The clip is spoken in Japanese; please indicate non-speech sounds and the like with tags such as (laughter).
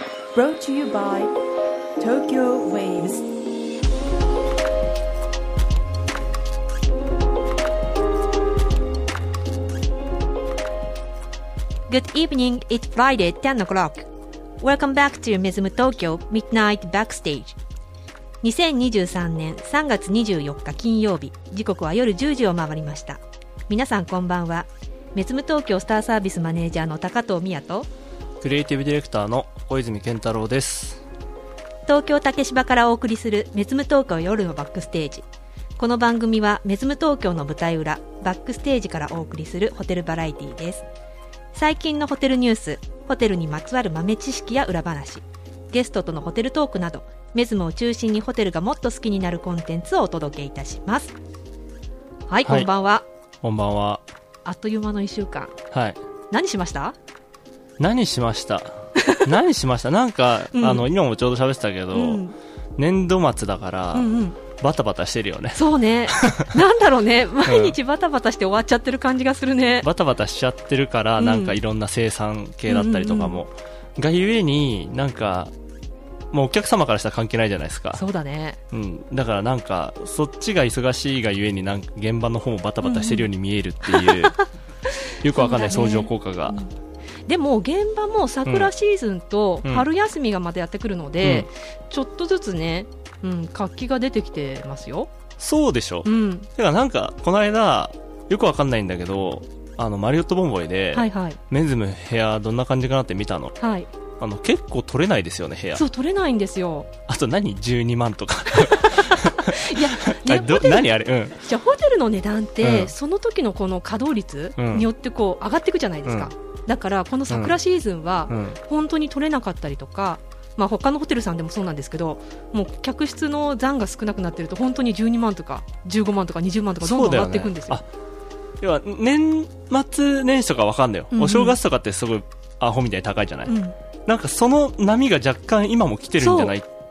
Brought to you by Tokyo Waves Good evening, it's Friday 10 o'clock. Welcome back to Mesm Tokyo Midnight Backstage. 2023年3月24日金曜日、時刻は夜10時を回りました。皆さんこんばんは。メズム東京スターサービスマネージャーの高藤美也と、クリエイティブディレクターの小泉健太郎です。東京竹芝からお送りする「メズム東京夜のバックステージ」この番組はメズム東京の舞台裏バックステージからお送りするホテルバラエティです最近のホテルニュースホテルにまつわる豆知識や裏話ゲストとのホテルトークなどメズムを中心にホテルがもっと好きになるコンテンツをお届けいたしますはい、はいこんばんはこんばんは。あっという間の1週間はい。何しました何しました (laughs) 何しましたなんか、うんあの、今もちょうど喋ってたけど、うん年度末だから、うんうんバタバタしてるよね。 (laughs) そう (laughs) ねなんだろうね毎日バタバタして終わっちゃってる感じがするねバタバタしちゃってるから、うんなんかいろんな生産系だったりとかも。がゆえに、なんか、もうお客様からしたら関係ないじゃないですか。そうだねうん。だからなんか、そっちが忙しいがゆえに、なんか現場の方もバタバタしてるように見えるって (laughs) いう、よくわかんないそうだ相ね乗効果が。でも現場も桜シーズンとうん春休みがまたやってくるので、ちょっとずつね、うん、活気が出てきてますよ。そうでしょうん、てかなんか、この間、よくわかんないんだけど、あの、マリオットボンボイで、はいはいメンズム部屋どんな感じかなって見たの。はい。あの、結構取れないですよね、部屋。そう取れないんですよ。あと何 ?12 万とか。 (laughs) いや、あね、どホテル何あれうん。じゃあホテルの値段って、うんその時のこの稼働率うんによってこう上がっていくじゃないですか。だからこの桜シーズンはうん。本当に取れなかったりとか。まあ他のホテルさんでもそうなんですけど、もう客室の残が少なくなってると本当に12万とか15万とか20万とかどんどん上がっていくんですよ。あ、要は、年末年始とかわかんないよ。うんうんお正月とかってすごいアホみたいに高いじゃない、うん、なんかその波が若干今も来てるんじゃないっ